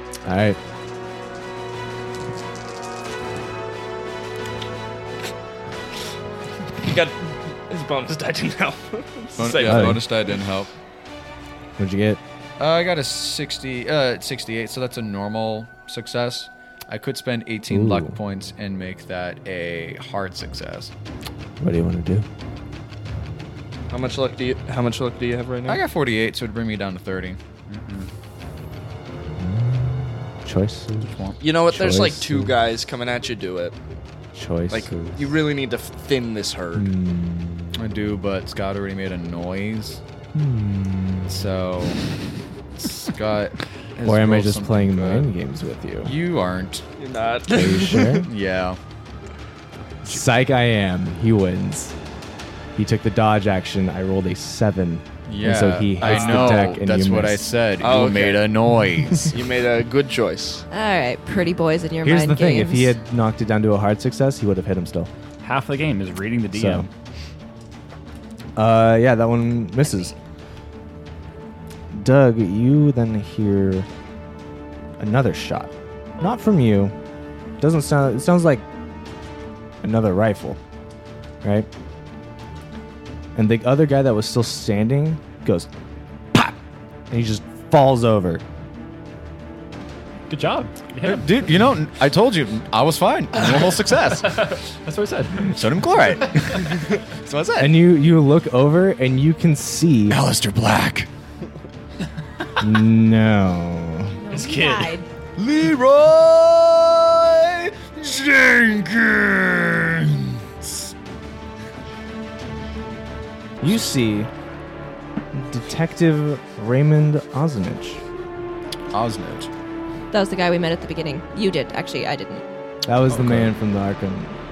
All right. He got his bonus die didn't help. Bon- Save yeah, it. bonus die didn't help. What'd you get? Uh, I got a sixty, uh, sixty-eight, so that's a normal success. I could spend eighteen Ooh. luck points and make that a hard success. What do you want to do? How much luck do you? How much luck do you have right now? I got forty-eight, so it'd bring me down to thirty. Choice. You know what? There's like two Choices. guys coming at you. Do it. Choice. Like you really need to thin this herd. Mm. I do, but Scott already made a noise, Hmm. so Scott. has or am I rolled just something playing good. mind games with you? You aren't. You're not. Are you sure? Yeah. Psych, I am. He wins. He took the dodge action. I rolled a seven. Yeah. And so he hits I know. the deck, and That's you what I miss. said. Oh, you okay. made a noise. you made a good choice. All right, pretty boys in your Here's mind the thing: games. if he had knocked it down to a hard success, he would have hit him still. Half the game is reading the DM. So, uh, yeah, that one misses. Doug, you then hear another shot, not from you. Doesn't sound. It sounds like another rifle, right? And the other guy that was still standing goes pop, and he just falls over. Good job. You hit him. Dude, you know, I told you, I was fine. Normal success. That's what I said. Sodium chloride. so what's that? And you you look over and you can see Alistair Black. no. this kid. Leroy Jenkins. You see Detective Raymond Ozenich. Osnage. That was the guy we met at the beginning. You did, actually. I didn't. That was the Okay. man from the Arkham.